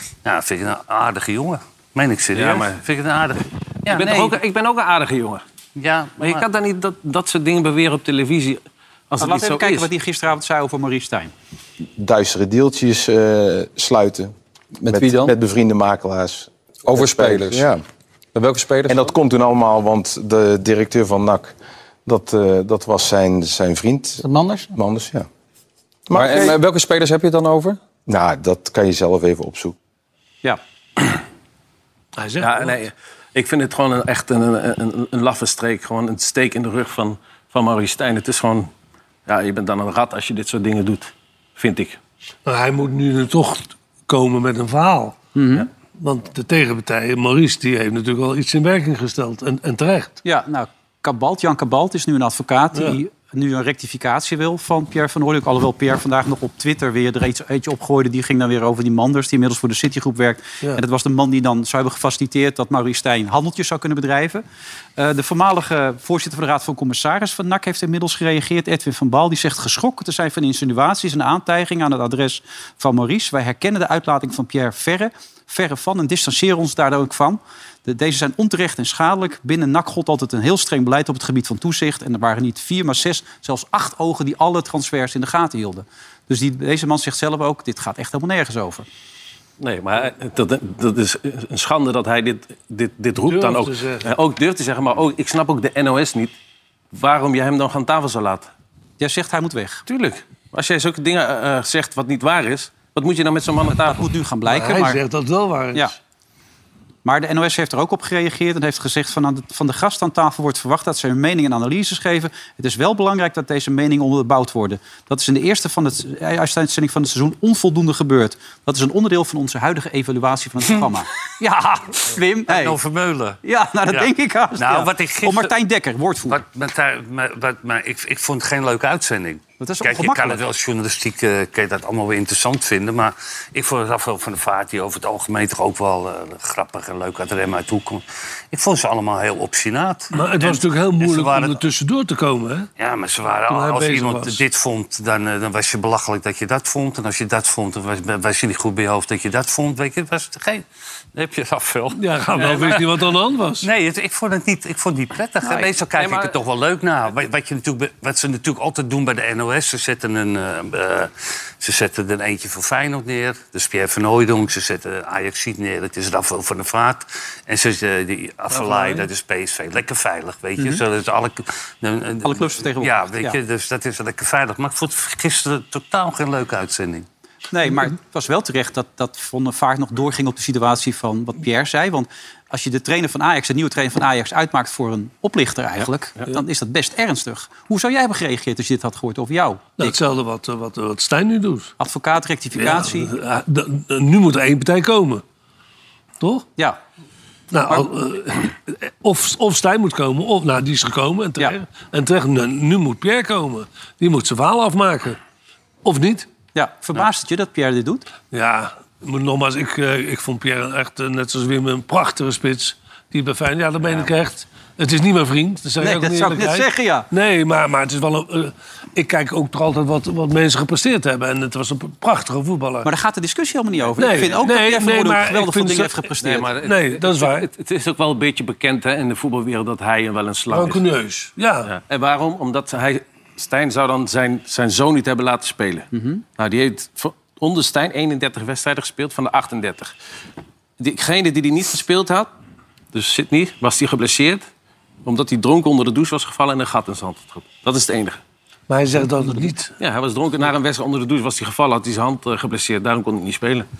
Nou, vind ik een aardige jongen. Meen ik serieus? Ja, maar- Vind ik een aardige... Ja, Ik ben, nee. toch ook, ik ben ook een aardige jongen. ja, Maar je kan dan niet dat, dat soort dingen beweren op televisie... als het Laten niet we zo even kijken is. wat hij gisteravond zei over Maurice Stijn. duistere deeltjes eh, sluiten. Met wie dan? Met bevriende makelaars. Over Met spelers. Ja. Bij welke spelers? En dat komt toen allemaal, want de directeur van NAC, dat, eh, dat was zijn, zijn vriend. Manders? Manders, ja. Maar, Maar, en, maar welke spelers heb je het dan over? nou, dat kan je zelf even opzoeken. Ja. Hij zegt. Ja, wel. nee, ik vind het gewoon een, echt een, een, een, een laffe streek. Gewoon een steek in de rug van, van Maurice Stijn. Het is gewoon... Ja, je bent dan een rat als je dit soort dingen doet. Vind ik. Maar hij moet nu er toch komen met een verhaal. Mhm. Want de tegenpartij, Maurice, die heeft natuurlijk al iets in werking gesteld. En, en terecht. ja, nou, Cabalt, Jan Cabalt is nu een advocaat die nu een rectificatie wil van Pierre van Hooydonk. Alhoewel Pierre vandaag nog op Twitter weer er iets- eentje opgooide. Die ging dan weer over die Manders, die inmiddels voor de Citigroep werkt. Ja. En dat was de man die dan zou hebben gefaciliteerd... dat Maurice Stijn handeltjes zou kunnen bedrijven. Eh, de voormalige voorzitter van de Raad van Commissaris van NAC... heeft inmiddels gereageerd, Edwin van Baal. Die zegt geschokt te zijn van insinuaties en aantijgingen... aan het adres van Maurice. Wij herkennen de uitlating van Pierre Verre, verre van... en distancieren ons daar ook van. De, deze zijn onterecht en schadelijk. Binnen NAC gold altijd een heel streng beleid op het gebied van toezicht. En er waren niet vier, maar zes, zelfs acht ogen... die alle transfers in de gaten hielden. Dus die, deze man zegt zelf ook, dit gaat echt helemaal nergens over. Nee, maar eh, dat, dat is een schande dat hij dit, dit, dit roept Durft dan ook. te zeggen. Eh, Ook durft te zeggen, maar ook, ik snap ook de NOS niet... waarom je hem dan aan tafel zou laten. Jij zegt, hij moet weg. Tuurlijk. Als jij zulke dingen eh, eh, zegt wat niet waar is... wat moet je dan met zo'n man aan tafel? Moet nu gaan blijken, hij dus- maar... zegt dat het wel waar is. Ja. Maar de NOS heeft er ook op gereageerd en heeft gezegd... Van, aan de, van de gast aan tafel wordt verwacht dat ze hun mening en analyses geven. Het is wel belangrijk dat deze meningen onderbouwd worden. Dat is in de eerste van het, eh, uitzending van het seizoen onvoldoende gebeurd. Dat is een onderdeel van onze huidige evaluatie van het programma. ja, Wim. hey. Menno Vermeulen. Ja, nou, dat Ja. denk ik haast. Nou, ja. wat ik Om gisteren- Martijn Dekker, woordvoerder. Wat, maar, daar- maar, wat- maar ik, ik vond het geen leuke uitzending. Dat is Kijk, je kan het ongemakkelijk. wel journalistiek eh, kan je dat allemaal weer interessant vinden. Maar ik vond Rafael van der Vaart, die over het algemeen toch ook wel eh, grappig en leuk uit de rem uit toe komt. Ik vond ze allemaal heel obstinaat. Maar het was En- natuurlijk heel en ze moeilijk om waren- er tussendoor te komen. Hè? Ja, maar ze waren, Toen hij als bezig iemand was. dit vond, dan, eh, dan was je belachelijk dat je dat vond. En als je dat vond, dan was, was je niet goed bij je hoofd dat je dat vond. Weet je, het was het geen... Dan heb je Rafael. Ja, gaan we wel weten niet wat er aan de hand was. Nee, het- ik, vond het niet, ik vond het niet prettig. En Meestal kijk maar- ik het toch wel leuk na. Wat, wat, je natuurlijk, be- wat ze natuurlijk altijd doen bij de NOS... ze zetten, een, eh, eh, ze zetten er eentje voor Feyenoord neer. Dus Pierre van Hooijdonk, ze zetten ajax neer. Dat is Rafael van der Vaart. En ze, ze- die Afellay, dat is PSV. Lekker veilig, weet Mhm. je. Zodat alle, Alle clubs vertegenwoordigd, Ja, weet ja. je, dus dat is lekker veilig. Maar ik vond gisteren totaal geen leuke uitzending. Nee, maar het was wel terecht dat, dat Van der Vaart nog doorging op de situatie van wat Pierre zei. Want als je de trainer van Ajax, de nieuwe trainer van Ajax, uitmaakt voor een oplichter eigenlijk, dan is dat best ernstig. Hoe zou jij hebben gereageerd als je dit had gehoord over jou? Nou, Dick? hetzelfde wat, eh, wat, wat Stijn nu doet. Advocaat, rectificatie. Ja. Ja, eh, d- d- nu moet er één partij komen. Toch? Nou, al- eh, of, of Stijn moet komen, of nou, die is gekomen en terecht. Ja. En terecht, nu, nu moet Pierre komen. Die moet zijn verhaal afmaken. Of niet? Ja, verbaast het je dat Pierre dit doet? Ja, maar nogmaals, ik, eh, ik vond Pierre echt, eh, net zoals Wim, een prachtige spits. Die bij Feyenoord, ja, dat meen ik echt. Het is niet mijn vriend. Dat, zeg Nee, ik ook dat in zou ik net eerlijkheid. zeggen, ja. Nee, maar, maar het is wel een, eh, ik kijk ook toch altijd wat, wat mensen gepresteerd hebben. En het was een prachtige voetballer. Maar daar gaat de discussie helemaal niet over. Nee, ik vind ook nee, dat Pierre van nee, Hooijdonk maar geweldig ik veel vind dingen heeft ze- gepresteerd. het- Nee, dat is waar. Het, het is ook wel een beetje bekend hè, in de voetbalwereld dat hij wel een slag is. Rancuneus, ja. Ja. En waarom? Omdat hij, Stijn zou dan zijn, zijn zoon niet hebben laten spelen. Nou, die heeft voor- onder Stijn 31 wedstrijden gespeeld van de 38. Diegene die die niet gespeeld had, dus Sidney, was die geblesseerd omdat hij dronken onder de douche was gevallen en een gat in zijn hand had gehad. Dat is het enige. Maar hij zegt dat het niet. Ja, hij was dronken na een wedstrijd onder de douche, was hij gevallen, had hij zijn hand eh, geblesseerd. Daarom kon hij niet spelen.